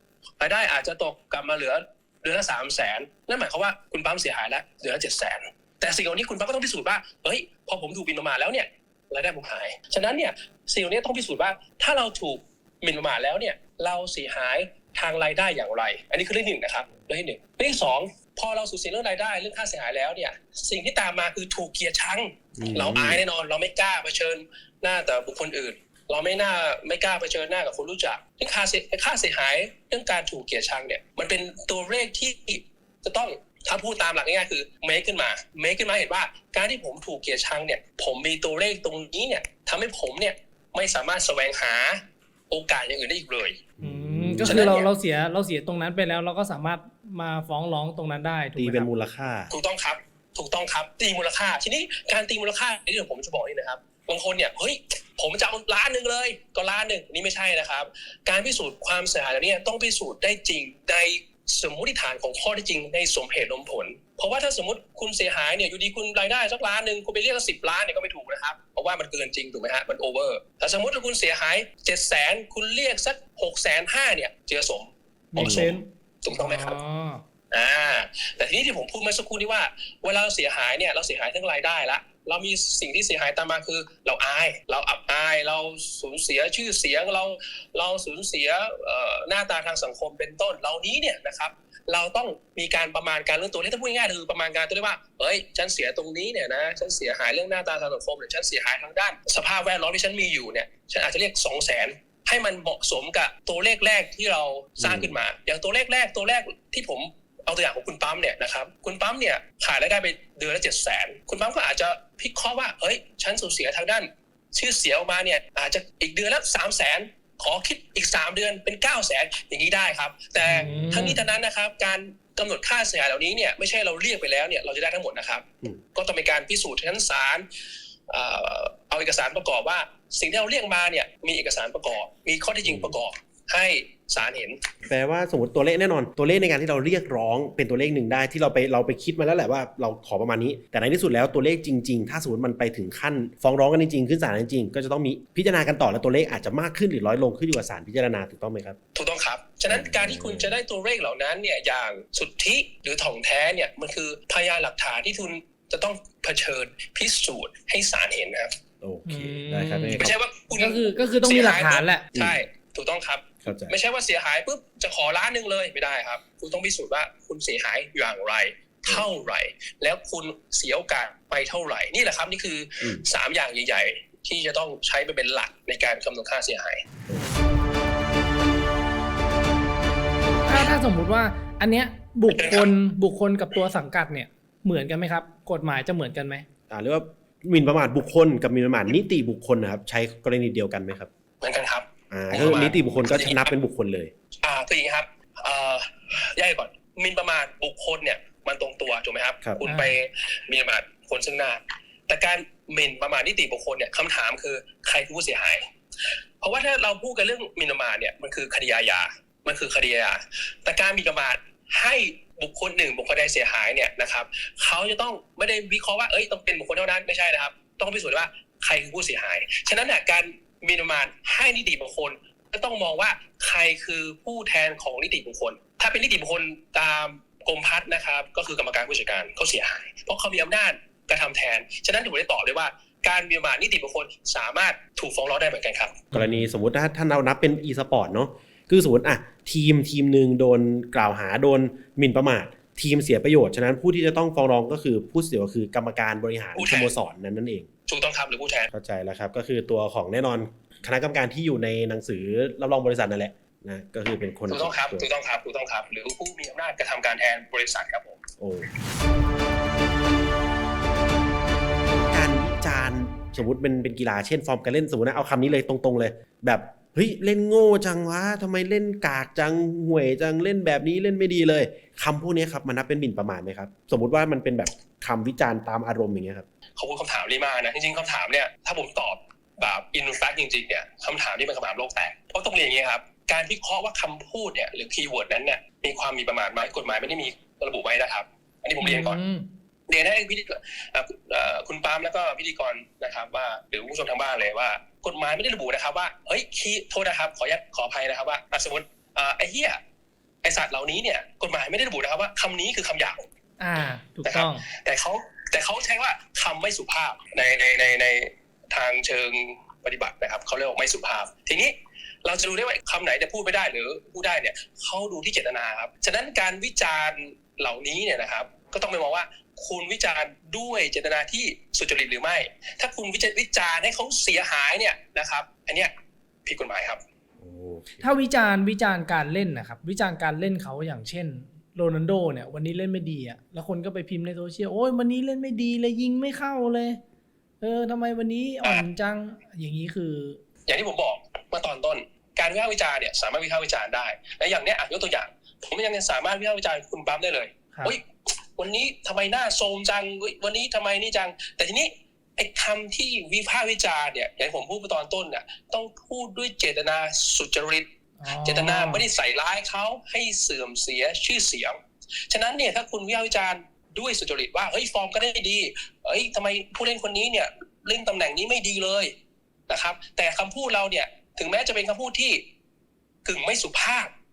รายได้อาจจะตกกลับมาเหลือเดือนละสามแสนนั่นหมายความว่าคุณปั๊มเสียหายแล้วเหลือเจ็ดแสน แต่สิ่งเหล่านี้คุณปั๊มก็ต้องพิสูจน์ว่าเฮ้ยพอผมถูกหมินประมาทแล้วเนี่ยรายได้ผมหาย ฉะนั้นเนี่ยสิ่งเหล่านี้ต้องพิสูจน์ว่าถ้าเราถูกหมิ่นประมาทแล้วเนี่ยเราเสียหายทางรายได้อย่างไร อันนี้คือเรื่องที่หนึ่งนะครับเรื่องที่หนึ่งเรื่องที่สองพอเราสูญเสียเรื่องรายได้เรื่องค่าเสียหายแล้วเนี่ยสิ่งที่ตามมาคือถูกเกลียดชังอืมเราอายแน่นอน เราไม่กล้าเผชิญหน้าแต่บุคคลอื่น เราไม่น่าไม่กล้าเผชิญหน้ากับคนรู้จักเรื่องค่าเสียค่าเสียหายเรื่องการถูกเกลียดชังเนี่ยมันเป็นตัวเลขที่จะต้อง ถ้าพูดตามหลักง่ายๆคือเมคขึ้นมาเมคขึ้นมาเห็นว่า การที่ผมถูกเกลียดชังเนี่ย ผมมีตัวเลขตรงนี้เนี่ยทำให้ผมเนี่ยไม่สามารถแสวงหาโอกาสอย่างอื่นได้อีกเลยอืมก็ฉะคืนั้อนเราเนี่ยเราเสียเราเสียตรงนั้นไปแล้ว เราก็สามารถมาฟ้องร้องตรงนั้นได้ถูกตีไหมเป็คนรับมูลค่า ถูกต้องครับ ถูกต้องครับตีมูลค่า ทีนี้การตีมูลค่าที่เดี๋ยวผมจะบอกนี่นะครับบางคนเนี่ยเฮ้ยผมจะเอาล้านหนึ่งเลย ก็ล้านหนึ่งนี่ไม่ใช่นะครับ การพิสูจน์ความเสียหายเหล่านี้ต้องพิสูจน์ได้จริงใน สมมติฐานของข้อที่จริงในสมเหตุสมผล เพราะว่าถ้าสมมติคุณเสียหายเนี่ยอยู่ดีคุณรายได้สักล้านหนึ่งคุณไปเรียกสิบล้านเนี่ยก็ไม่ถูกนะครับเพราะว่ามันเกินจริงถูกไหมฮะมันโอเวอร์แต่สมมติถ้าคุณเสียหายเจ็ดแสนคุณเรียกสักหกแสนห้าเนี่ยเจือสมมีเซนถูกต้องไหมครับ อ่าแต่ทีนี้ที่ผมพูดเมื่อสักครู่นี้ว่า เวลาเราเสียหายเนี่ยเราเสียหายทั้งรายได้ละเรามีสิ่งที่เสียหายตามมาคือ เราอาย เราอับอาย เราสูญเสียชื่อเสียง เราเราสูญเสียหน้าตาทางสังคมเป็นต้น เหล่านี้เนี่ยนะครับ เราต้องมีการประมาณการเรื่องตัวเลขถ้าพูดง่ายๆคือประมาณการตัวเลขว่า เฮ้ย ฉันเสียตรงนี้เนี่ยนะ ฉันเสียหายเรื่องหน้าตาทางสังคมหรือฉันเสียหายทางด้าน สภาพแวดล้อมที่ฉันมีอยู่เนี่ย ฉันอาจจะเรียกสองแสนให้มันเหมาะสมกับตัวเลขแรกที่เราสร้างขึ้นมา อย่างตัวเลขแรกตัวแรกที่ผม เอาตัวอย่างของคุณปั๊มเนี่ยนะครับคุณปั๊มเนี่ยขายรายได้ไปเดือนละเจ็ดแสนคุณปั๊มก็อาจจะพิเคราะห์ว่าเฮ้ยฉันสูญเสียทางด้าน ชื่อเสียงออกมาเนี่ยอาจจะอีกเดือนละสามแสนขอคิดอีกสามเดือนเป็นเก้าแสนอย่างนี้ได้ครับ แต่ทั้งนี้ทั้งนั้นนะครับ การกำหนดค่าเสียหายเหล่านี้เนี่ยไม่ใช่เราเรียกไปแล้วเนี่ยเราจะได้ทั้งหมดนะครับ ก็ต้องเป็นการพิสูจน์ชั้นศาลเอ่อเอาเอกสารประกอบว่า สิ่งที่เราเรียกมาเนี่ยมีเอกสารประกอบ มีข้อเท็จจริงประกอบ ให้ศาลเห็น แปลว่าสมมติตัวเลขแน่นอน ตัวเลขในการที่เราเรียกร้องเป็นตัวเลขหนึ่งได้ที่เราไปเราไปคิดมาแล้วแหละว่าเราขอประมาณนี้ แต่ในที่สุดแล้วตัวเลขจริง ๆ ถ้าสมมติมันไปถึงขั้น ฟ้องร้องกันจริงๆขึ้นศาลจริงๆก็จะต้องมีพิจารณากันต่อแล้วตัวเลขอาจจะมากขึ้นหรือร้อยลงขึ้นอยู่กับศาลพิจารณาถูกต้องไหมครับถูกต้องครับฉะนั้นการที่คุณจะได้ตัวเลขเหล่านั้นเนี่ยอย่างสุทธิหรือถ่องแท้เนี่ยมันคือพยานหลักฐานที่คุณจะต้องเผชิญพิสูจน์ให้ศาลเห็นนะครับโอเคได้ครับได้ไม่คใช่รับว่าคุณก็คือก็คือต้องมีหลักฐานแหละใช่ถูกต้องครับเข้าใจ ไม่ใช่ว่าเสียหายปุ๊บจะขอล้านหนึ่งเลยไม่ได้ครับ คุณต้องพิสูจน์ว่าคุณเสียหายอย่างไร เท่าไหร่ แล้วคุณเสียโอกาสไปเท่าไหร่ นี่แหละครับนี่คืออมสามอย่างใหญ่ ๆ ที่จะต้องใช้ไปเป็นหลักในการกำหนดค่าเสียหาย ถ้าถ้าสมมุติว่าอันเนี้ยบุคคลบุคคลกับตัวสังกัดเนี่ยเหมือนกันไหมครับ กฎหมายจะเหมือนกันไหมอ่าเรียกว่าหมิ่นประมาทบุคคลกับหมิ่นประมาทนิติบุคคลนะครับ ใช้กรณีเดียวกันไหมครับเหมื อนกันครับอ่าก็คือนิติบุคคลก็จะนับเป็นบุคคลเลย อ่าคืออย่างนี้ครับเอ่อย่อยก่อนหมินประมาทบุคคลเนี่ยมันตรงตัวถูกไหมครับ ครับณไปหมินประมาทคนซึ่งหน้า แต่การหมิ่นประมาทนิติบุคคลเนี่ยคำถามคือใครคือผู้เสียหาย เพราะว่าถ้าเราพูดกันเรื่องหมินประมาทเนี่ยมันคือคดีอาญา มันคือคดีอาญา แต่การหมินประมาทให้บุคคลหนึ่งบุคคลใดเสียหายเนี่ยนะครับเขาจะต้องไม่ได้วิเคราะห์ว่าเอ้ยต้องเป็นบุคคลเท่านั้นไม่ใช่นะครับ ต้องพิสูจน์ว่าใครคือผู้เสียหาย ฉะนั้นเนี่ยการห มินประมาทให้นิติบุคคล ก็ต้องมองว่าใครคือผู้แทนของนิติบุคคล ถ้าเป็นนิติบุคคลตามกรมพัฒน์นะครับ ก็คือกรรมการผู้จัดการเขาเสียหาย เพราะเขามีอำนาจกระทำแทน ฉะนั้นผมได้ตอบเลยว่าการมีประมาทนิติบุคคลสามารถถูกฟ้องร้องได้เหมือนกันครับ กรณีสมมติถ้าถ้านเรานับเป็น e สปอร์ตเนาะคือสมมติอะทีมทีมหนึ่งโดนกล่าวหาโดนหมิ่นประมาท ทีมเสียประโยชน์ฉะนั้นผู้ที่จะต้องฟ้องร้องก็คือผู้เสียก็คือกรรมการบริหารผู้แทสนโมสรนั้นนั่นเองถูกต้องครับหรือผู้แทนเข้าใจแล้วครับ ก็คือตัวของแน่นอนคณะกรรมการที่อยู่ในหนังสือรับรองบริษัทนั่นแหละนะก็คือเป็นคนถูกต้องครับถูกต้องครับถูกต้องครับ หรือผู้มีอำนาจกระทำการแทนบริษัทครับผมโอ้การวิจารณ์สมมติเป็นเป็นกีฬาเช่นฟอร์มการเล่นสมมตินะเอาคำนี้เลยตรงๆเลย แบบ เฮ้ยเล่นโง่จังวะทำไมเล่นกากจังห่วยจังเล่นแบบนี้เล่นไม่ดีเลยคำพวกนี้ครับมันนับเป็นหมิ่นประมาทไหมครับ สมมติว่ามันเป็นแบบคำวิจารณ์ตามอารมณ์อย่างเงี้ยครับขอบคุณคำถามนี้มากนะจริงๆคำถามเนี่ยถ้าผมตอบแบบอินแฟกจริงๆเนี่ยคำถามนี้เป็นคำถามโลกแตกเพราะต้องเรียนอย่างนี้ครับการวิเคราะห์ว่าคำพูดเนี่ยหรือคีย์เวิร์ดนั้นเนี่ยมีความมีประมาทไหมกฎหมายไม่ได้มีระบุไว้นะครับ อันนี้ผมเรียนก่อนมเรียนให้พิธีกรเอ่อเอ่อคุณปาล์มแล้วก็พิธีกรนะครับว่าหรือผู้ชมทางบ้านเลยว่า กฎหมายไม่ได้ระบุนะครับว่าเฮ้ยคีย์โทษนะครับ ขออนุญาตขออภัยนะครับว่าอะสมมติเอ่อไอ้เหี้ยไอสัตว์เหล่านี้เนี่ยกฎหมายไม่ได้ระบุนะครับว่าคำนี้คือคำหยาบอ่าถูกต้องแต่เขาแต่เขาใช้ว่าคำไม่สุภาพในในในในทางเชิงปฏิบัตินะครับเขาเรียกว่าไม่สุภาพ ทีนี้เราจะรู้ได้ว่าคำไหนจะพูดไม่ได้หรือพูดได้เนี่ยเขาดูที่เจตนาครับฉะนั้นการวิจารณ์เหล่านี้เนี่ยนะครับ ก็ต้องไปมองว่า คุณวิจารณ์ด้วยเจตนาที่สุจริตหรือไม่ ถ้าคุณวิจารวิจารณ์ให้เขาเสียหายเนี่ยนะครับ อันเนี้ยผิดกฎหมายครับโอเคถ้าวิจารณ์วิจารณ์การเล่นนะครับ วิจารณ์การเล่นเขาอย่างเช่นโรนัลโดเนี่ย วันนี้เล่นไม่ดีอะแล้วคนก็ไปพิมพ์ในโซเชียลโอ้ยวันนี้เล่นไม่ดีเลยยิงไม่เข้าเลย เออทำไมวันนี้อ่อนจังอย่างนี้คือ อย่างที่ผมบอกเมื่อตอนต้น การวิพากษ์วิจารณ์เนี่ยสามารถวิพากษ์วิจารณ์ได้และอย่างเนี้ยอะยกตัวอย่าง ผมยังสามารถวิพากษ์วิจารณ์คุณปั๊มได้เลยครับเฮ้ย วันนี้ทำไมหน้าโทรมจังเฮ้ยวันนี้ทำไมนี่จัง แต่ทีนี้ไอ้คำที่วิพากษ์วิจารณ์เนี่ยอย่างที่ผมพูดไปตอนต้นเนี่ยต้องพูดด้วยเจตนาสุจริตอ๋อเจตนาไม่ได้ใส่ร้ายเขาให้เสื่อมเสียชื่อเสียง ฉะนั้นเนี่ยถ้าคุณวิพากษ์วิจารณ์ด้วยสุจริตว่าเฮ้ยฟอร์มก็ได้ดีเฮ้ยทำไมผู้เล่นคนนี้เนี่ยเล่นตำแหน่งนี้ไม่ดีเลยนะครับ แต่คำพูดเราเนี่ยถึงแม้จะเป็นคำพูดที่กึ่งไม่สุภาพ